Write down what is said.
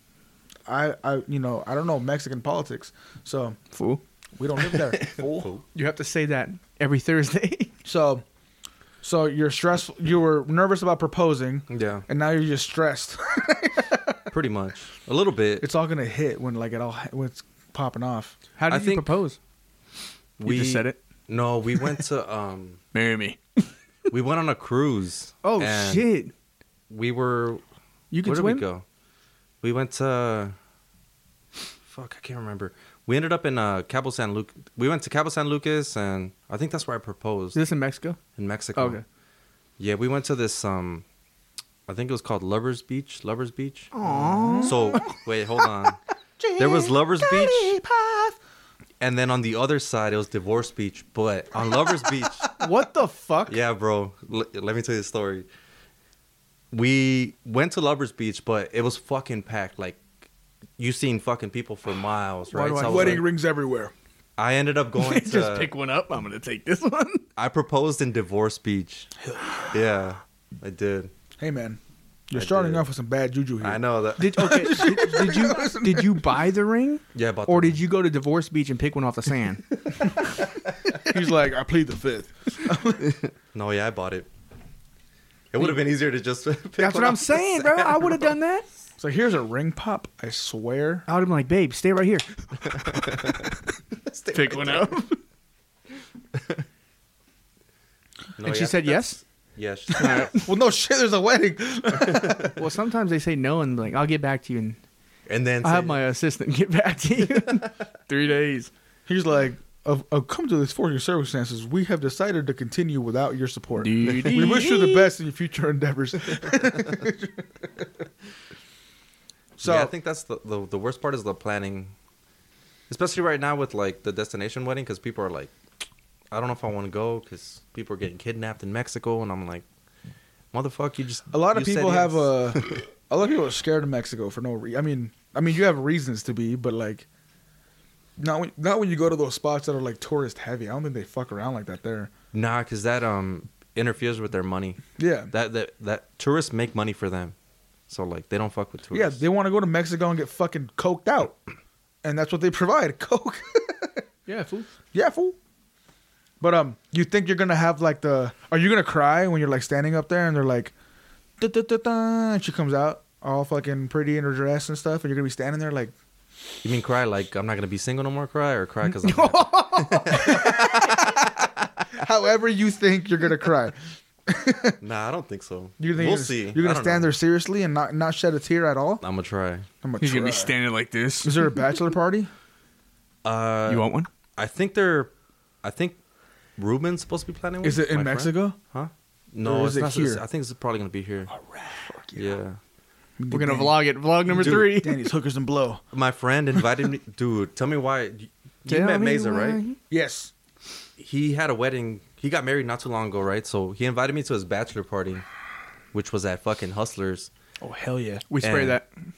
I, I, you know, I don't know Mexican politics, so Fool. we don't live there. You have to say that every Thursday. So, so you're stressful. You were nervous about proposing, Yeah, and now you're just stressed. pretty much. A little bit. it's all gonna hit when like it all when it's popping off. How did I you think- propose? we just said it. No, we went to um, Marry me. we went on a cruise. Oh and shit! We were. You can where swim. did we go? We went to. Fuck, I can't remember. We ended up in uh, Cabo San Luc. We went to Cabo San Lucas, and I think that's where I proposed Is this in Mexico? in Mexico. Okay. Yeah, we went to this. Um, I think it was called Lovers Beach. Lovers Beach. Aww. So wait, hold on. there was Lovers Beach, and then on the other side it was Divorce Beach. But on Lovers Beach, What the fuck? yeah, bro. L- let me tell you the story. We went to Lovers Beach, but it was fucking packed. Like you seen fucking people for miles, right? So I, was Wedding like- rings everywhere. I ended up going to. Just pick one up. I'm gonna take this one. I proposed in Divorce Beach. yeah, I did. Hey man, you're I starting did. off with some bad juju here. I know that. Did okay? did, did you did you buy the ring, yeah, about or the- did you go to Divorce Beach and pick one off the sand? He's like, I plead the fifth. No, yeah, I bought it. It would have been easier to just. pick That's one what I'm up. saying, bro. I would have done that. So here's a ring pop. I swear. I would have been like, babe, stay right here. Stick Pick right one there. up. No, And she yeah, said yes. yes. she- well, no shit. There's a wedding. Well, sometimes they say no and like, I'll get back to you, and And then I will have say- my assistant get back to you. Three days. He's like, of, of come to this for your circumstances. We have decided to continue without your support. We wish you the best in your future endeavors. so yeah, I think that's the, the the worst part is the planning, especially right now with like the destination wedding because people are like, I don't know if I want to go because people are getting kidnapped in Mexico and I'm like, motherfucker, you just a lot of you said people have yes." uh a lot of people are scared of Mexico for no reason. I mean, I mean, you have reasons to be, but like, not when not when you go to those spots that are like tourist heavy. I don't think they fuck around like that there. nah because that um interferes with their money. Yeah, That that that tourists make money for them, so like they don't fuck with yeah, tourists. they want to go to Mexico and get fucking coked out, and that's what they provide, coke. Yeah, fool. Yeah, fool. But um, you think you're gonna have like the? Are you gonna cry when you're like standing up there and they're like, da da da da? And she comes out all fucking pretty in her dress and stuff, and you're gonna be standing there like, You mean cry like I'm not gonna be single no more? Cry or cry because I'm happy? however you think you're gonna cry. nah, I don't think so. You think you're, we'll see. You're gonna stand there seriously and not not shed a tear at all. I'm gonna try. I'm gonna, He's gonna be try. standing like this. Is there a bachelor party? Uh, You want one? I think they're. I think Ruben's supposed to be planning. One, Is it in my friend. Mexico? Huh? No, Or it's is it not, it's- here? I think it's probably gonna be here. yeah. We're gonna vlog it. Vlog number Dude, three. Danny's hookers and blow. My friend invited me. Dude, tell me why. You Tell met me Mesa, right? why. Yes. He had a wedding. He got married not too long ago, right? So he invited me to his bachelor party, which was at fucking Hustlers. Oh hell yeah. We spray And- that.